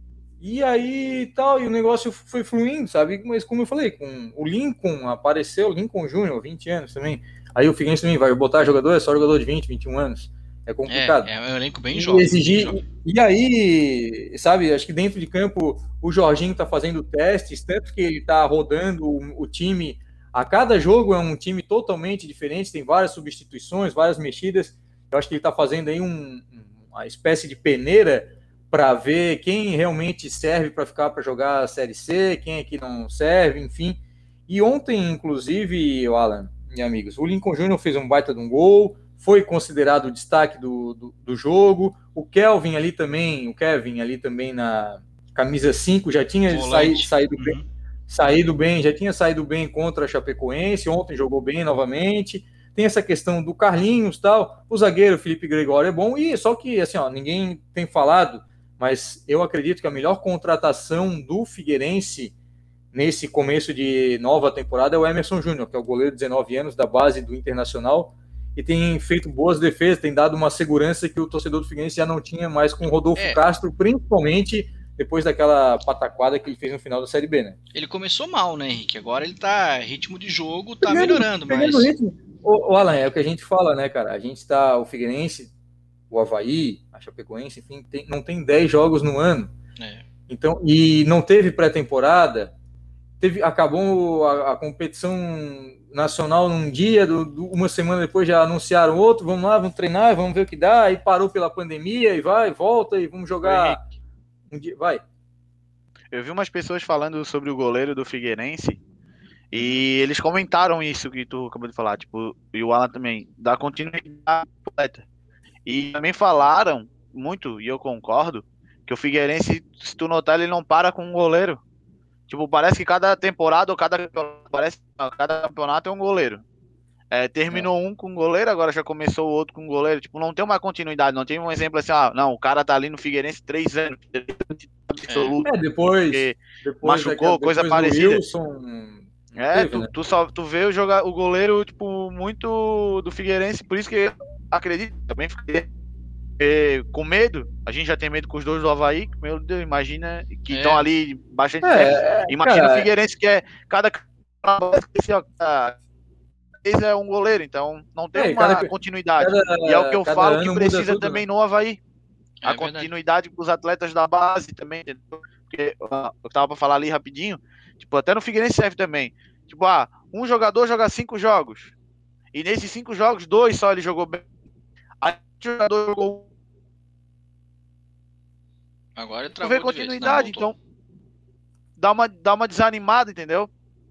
E aí tal, e o negócio foi fluindo, sabe? Mas como eu falei, com o Lincoln apareceu, Lincoln Júnior, 20 anos também. Aí o Figueirense também vai botar jogador, é só jogador de 20, 21 anos. É complicado. É, é um elenco bem jovem. Exigir, E aí, sabe, acho que dentro de campo o Jorginho tá fazendo testes, tanto que ele tá rodando o, o time. A cada jogo é um time totalmente diferente, tem várias substituições, várias mexidas. Eu acho que ele tá fazendo aí um, uma espécie de peneira para ver quem realmente serve para ficar para jogar a Série C, quem é que não serve, enfim. E ontem, inclusive, Alan e amigos, o Lincoln Júnior fez um baita de um gol, foi considerado o destaque do, do, do, jogo. O Kelvin ali também, o Kevin ali também na camisa 5 já tinha saído, saído, uhum. bem, saído bem, já tinha saído bem contra a Chapecoense, ontem jogou bem novamente. Tem essa questão do Carlinhos tal. O zagueiro Felipe Gregório é bom, e só que assim, ó, ninguém tem falado, mas eu acredito que a melhor contratação do Figueirense nesse começo de nova temporada é o Emerson Júnior, que é o goleiro de 19 anos da base do Internacional e tem feito boas defesas, tem dado uma segurança que o torcedor do Figueirense já não tinha mais com o Rodolfo é. Castro, principalmente depois daquela pataquada que ele fez no final da Série B, né? Ele começou mal, né, Henrique? Agora ele tá ritmo de jogo, tá pegando, melhorando, mas ritmo. O, o, Alan, é o que a gente fala, né, cara? A gente tá o Figueirense, o Havaí, a Chapecoense, enfim, tem, não tem 10 jogos no ano. É. Então, e não teve pré-temporada, teve acabou a, a, competição nacional num dia, do, do, uma semana depois já anunciaram outro, vamos lá, vamos treinar, vamos ver o que dá, aí parou pela pandemia e vai, volta e vamos jogar um dia, vai. Eu vi umas pessoas falando sobre o goleiro do Figueirense e eles comentaram isso que tu acabou de falar, tipo, e o Alan também, da continuidade completa. E também falaram muito, e eu concordo, que o Figueirense, se tu notar, ele não para com um goleiro. Tipo, parece que cada temporada ou cada, parece, cada campeonato é um goleiro. É, terminou é. um com goleiro, agora já começou o outro com goleiro. Tipo, não tem uma continuidade, não tem um exemplo assim, ah, não, o cara tá ali no Figueirense três anos. Absoluto, é, depois, depois machucou, coisa parecida. Wilson, é, teve, tu, né? tu, só tu vê o, jogar, o goleiro, tipo, muito do Figueirense, por isso que acredito, também fiquei é, com medo, a gente já tem medo com os dois do Havaí, meu Deus, imagina que estão é. ali bastante é, Imagina cara, o Figueirense que é cada vez é um goleiro, então não tem é, uma cada, continuidade. Cada, e é o que eu falo que precisa tudo, também né? no Havaí. a é continuidade com os atletas da base também, entendeu? Porque eu tava para falar ali rapidinho, tipo, até no Figueirense serve também. Tipo, ah, um jogador joga cinco jogos. E nesses cinco jogos, dois só ele jogou bem. Aí o jogador jogou Agora tu vê continuidade, então dá uma, dá uma desanimada, entendeu?